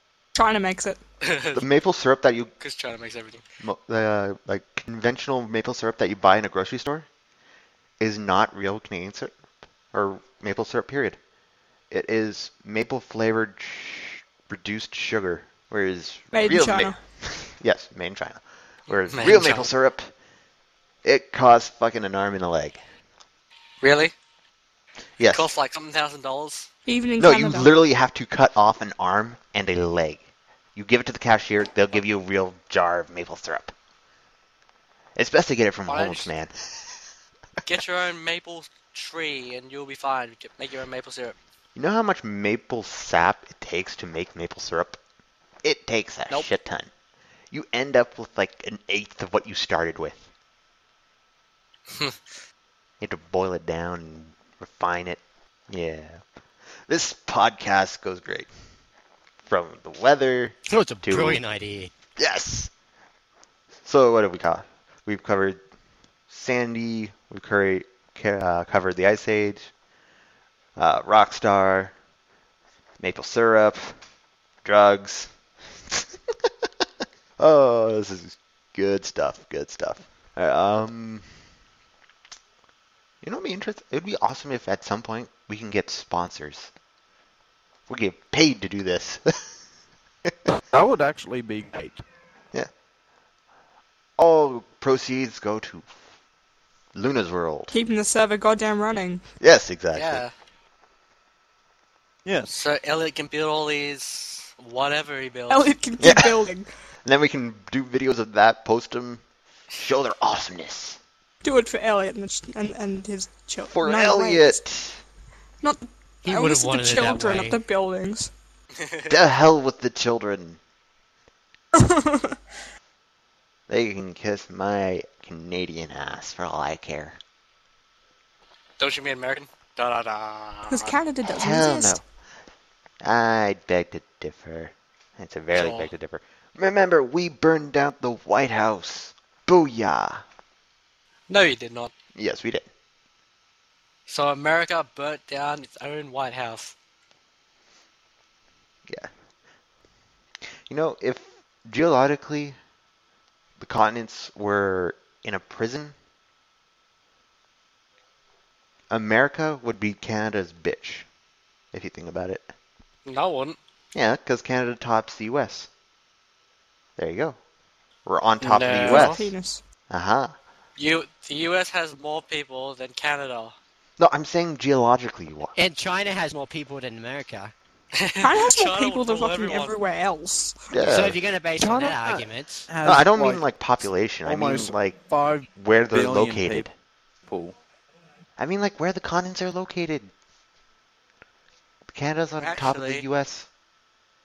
China makes it. the maple syrup that you Because China makes everything. mo- the uh, like conventional maple syrup that you buy in a grocery store is not real Canadian syrup or maple syrup. Period. It is maple flavored sh- reduced sugar, whereas Made in real China. yes, made in China. Whereas Made in real maple China. syrup, it costs fucking an arm and a leg. Really? Yes. Costs like something thousand dollars. Even in no, you Canada. literally have to cut off an arm and a leg. You give it to the cashier, they'll give you a real jar of maple syrup. It's best to get it from a Why homeless just- man. Get your own maple tree and you'll be fine. Get- Make your own maple syrup. You know how much maple sap it takes to make maple syrup? It takes a Nope. shit ton. You end up with like an eighth of what you started with. you have to boil it down and refine it. Yeah. This podcast goes great. From the weather. Oh, it's a Dude. brilliant idea. Yes! So, what have we got? We've covered Sandy, we've curry, ca- uh, covered the Ice Age, uh, Rockstar, maple syrup, drugs. oh, this is good stuff. Good stuff. Alright, um, you know, what would be interesting. It would be awesome if at some point we can get sponsors. We get paid to do this. That would actually be great. All proceeds go to Luna's World. Keeping the server goddamn running. Yes, exactly. Yeah. Yes. So Elliot can build all these whatever he builds. Elliot can Yeah. keep building. And then we can do videos of that, post them, show their awesomeness. Do it for Elliot and, the ch- and, and his children. For Elliot! Not He I always would have said the wanted it that children, not way. the buildings. The hell with the children. they can kiss my Canadian ass for all I care. Don't you mean American? Da da da. Because Canada doesn't Hell exist. no. I beg to differ. I severely Sure. beg to differ. Remember, we burned down the White House. Booyah! No, you did not. Yes, we did. So America burnt down its own White House. Yeah. You know, if geologically the continents were in a prison, America would be Canada's bitch, if you think about it. No one. Yeah, because Canada tops the US. There you go. We're on top of the No. US. Penis. Uh-huh. You, the U.S. has more people than Canada. No, I'm saying geologically you are. And China has more people than America. China has more China people will than kill fucking everyone. everywhere else. Yeah. So if you're going to base on China- that argument, no, I don't has, mean like population. I mean almost like five where they're billion located. people. I mean like where the continents are located. Canada's on top of the Actually- U.S.